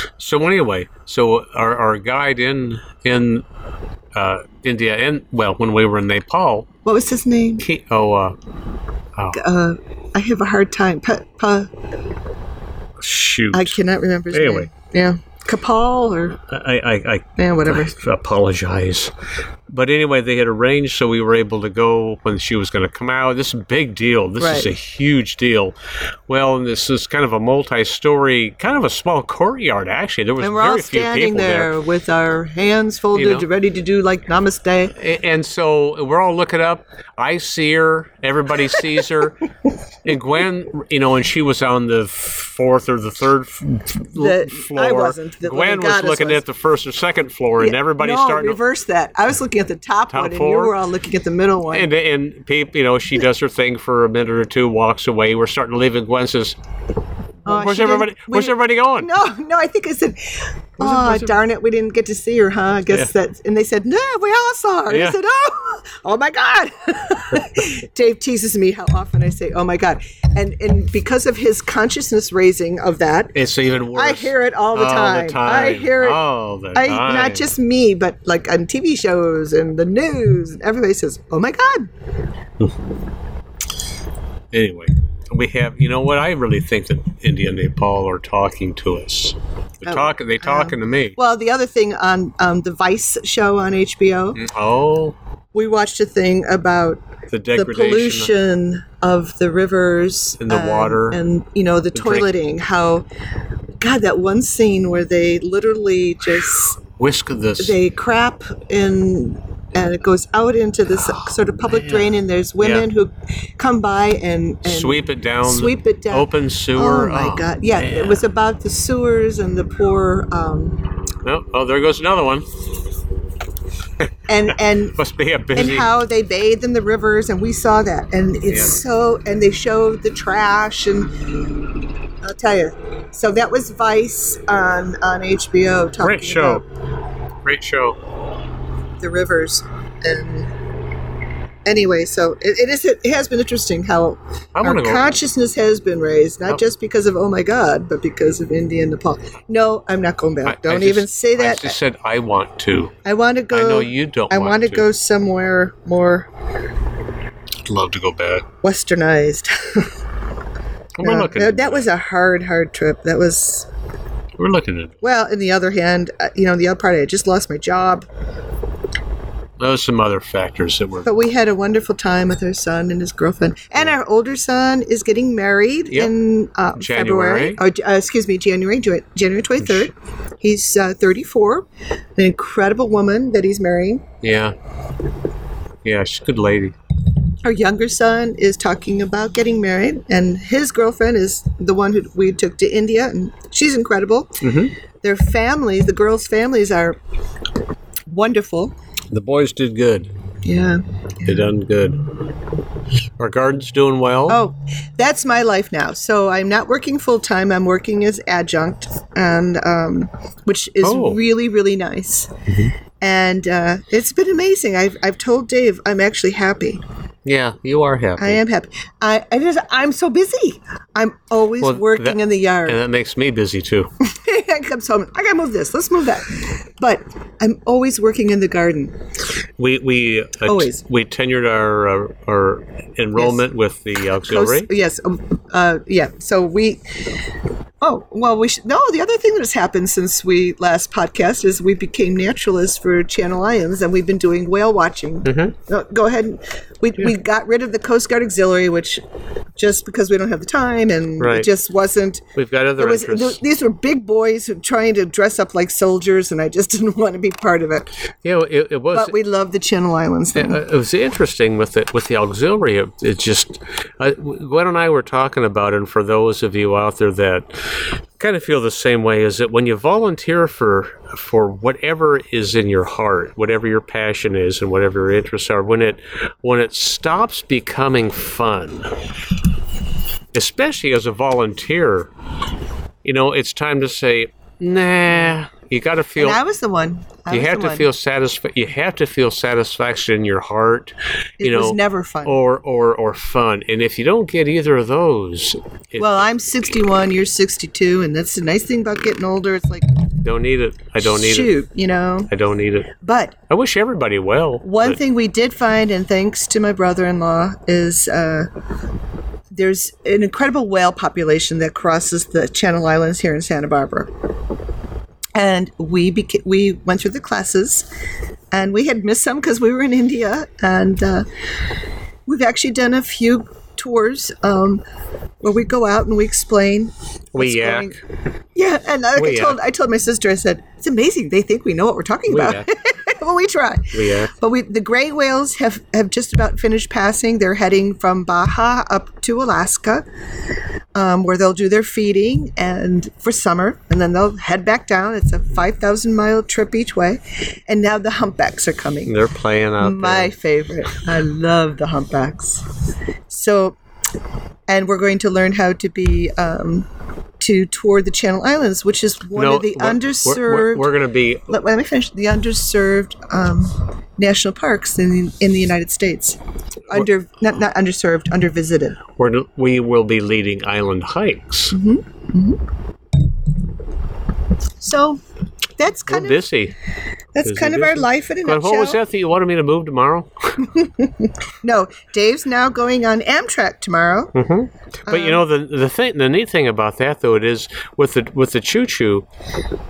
So anyway, so our, our guide in in uh, India and well, when we were in Nepal, What was his name? he, oh, uh, Uh, I have a hard time. Pa, pa, shoot, I cannot remember his Anyway. name. Yeah, Kapal or I, I, I yeah, whatever. apologize. But anyway, they had arranged so we were able to go when she was going to come out. This is a big deal. This is Right. a huge deal. Well, and this is kind of a multi-story, kind of a small courtyard actually. There was And we're very all few standing people there with our hands folded, know? ready to do like Namaste. A- and so we're all looking up. I see her. Everybody sees her. and Gwen, you know, and she was on the fourth or the third f- f- The- floor. I wasn't. The Gwen little was goddess looking was. at the first or second floor, and everybody's no, starting. To, reverse that. I was looking at the top, Top one, and you four? were all looking at the middle one. and and Peep, you know, she does her thing for a minute or two, walks away. We're starting to leave, and Gwen says, Oh, "Where's she didn't- everybody? we Where's didn't- everybody going?" No, no, I think I said, oh, darn it, we didn't get to see her, huh? I guess that. And they said, no, we all saw her. Yeah. I said, oh, oh my God. Dave teases me how often I say, oh my God. And, and because of his consciousness raising of that, It's even worse. I hear it all the, time. I hear it. all the I, time. not just me, but like on TV shows and the news, and everybody says, "Oh my God!" anyway, we have you know what I really think that India and Nepal are talking to us. They're talking. They talking to me. Oh. Well, the other thing on um, the Vice show on HBO, Oh, we watched a thing about the the degradation. pollution of the rivers And the water. and you know the, drink. toileting how god that one scene where they literally just Whisk of this. they crap in and it goes out into this Oh, sort of public drain and there's women who come by and, and sweep it down. sweep it down. Open oh sewer. my god yeah it was about the sewers and the poor um Oh, oh, there goes another one. and and Must be a and busy. how they bathe in the rivers and we saw that and it's so and they showed the trash and i'll tell you so that was vice on on hbo talking Great show. about Great show. the rivers and anyway so it, it is it has been interesting how I our want to go. consciousness has been raised not just because of oh my god but because of india and nepal no i'm not going I- back I don't just- even say that I just said I want to. i want to go I know you don't. I want, want to go somewhere more I'd love to go back. westernized We're Yeah, looking. that, that was a hard, hard trip. That was We're looking at. well. On the other hand, uh, you know, the other part, I just lost my job, Those some other factors that were. but we had a wonderful time with our son and his girlfriend. And our older son is getting married Yep. in uh, February. January. Or, uh, excuse me, January, Ju- January twenty third. He's uh, thirty four. An incredible woman that he's marrying. Yeah. Yeah, she's a good lady. Our younger son is talking about getting married, and his girlfriend is the one who we took to India, and she's incredible. Mm-hmm. Their families, the girls' families, are wonderful. The boys did good. Yeah. They done good. Our garden's doing well. Oh, that's my life now. So I'm not working full time. I'm working as adjunct, and um, which is Oh. Mm-hmm. really really nice. And uh, it's been amazing. I've I've told Dave I'm actually happy. Yeah, you are happy. I am happy. I, I just I'm so busy. I'm always Well, working that- in the yard. And that makes me busy too. I comes home. I gotta move this. Let's move that. But I'm always working in the garden. We we uh, t- Always. we tenured our uh, our enrollment with the auxiliary. Yes. um, Uh, yeah. So we. Oh well, we should. No, the other thing that has happened since we last podcast is we became naturalists for Channel Islands, and we've been doing whale watching. Mm-hmm. go ahead. and- We we got rid of the Coast Guard auxiliary, which just because we don't have the time, and Right. it just wasn't. We've got other It was, interests. th- these were big boys who trying to dress up like soldiers, and I just didn't want to be part of it. yeah, it, it was. But we love the Channel Islands thing. Uh, it was interesting with the with the auxiliary. It, it just uh, Gwen and I were talking about, it, and for those of you out there that kind of feel the same way, is that when you volunteer for for whatever is in your heart, whatever your passion is, and whatever your interests are, when it when it stops becoming fun, especially as a volunteer, you know, it's time to say, nah. You got to feel And I was the one. I you was have the to one. feel satisfied. You have to feel satisfaction in your heart. You It know, oh, was never fun. or or or fun. And if you don't get either of those, it, Well, I'm 61, you're 62, and that's the nice thing about getting older. It's like, don't need it. I don't need it. shoot, you know. I don't need it. But I wish everybody well. one but thing we did find, and thanks to my brother-in-law, is uh, there's an incredible whale population that crosses the Channel Islands here in Santa Barbara. And we beca- we went through the classes, and we had missed some because we were in India, and uh, we've actually done a few tours um, where we go out and we explain we yak. going- Yeah, and like I We, uh, told I told my sister, I said, it's amazing. They think we know what we're talking about. yeah. well, we try. We yak. But we, the gray whales have, have just about finished passing. They're heading from Baja up to Alaska, um, where they'll do their feeding and for summer, and then they'll head back down. It's a five thousand mile trip each way, and now the humpbacks are coming. They're playing out My favorite. I love the humpbacks. So, and we're going to learn how to be um, to tour the Channel Islands, which is one there. of the we're- we're- underserved. We're, we're going to be. let, let me finish. The underserved um, national parks in in the United States, under not not underserved, undervisited. We're, we will be leading island hikes. Mm-hmm. So, that's We're kind of busy. that's busy, kind of our busy. life in a But nutshell. what was that that you wanted me to move tomorrow? No, Dave's now going on Amtrak tomorrow. But Um, you know the the thing the neat thing about that though it is with the with the choo choo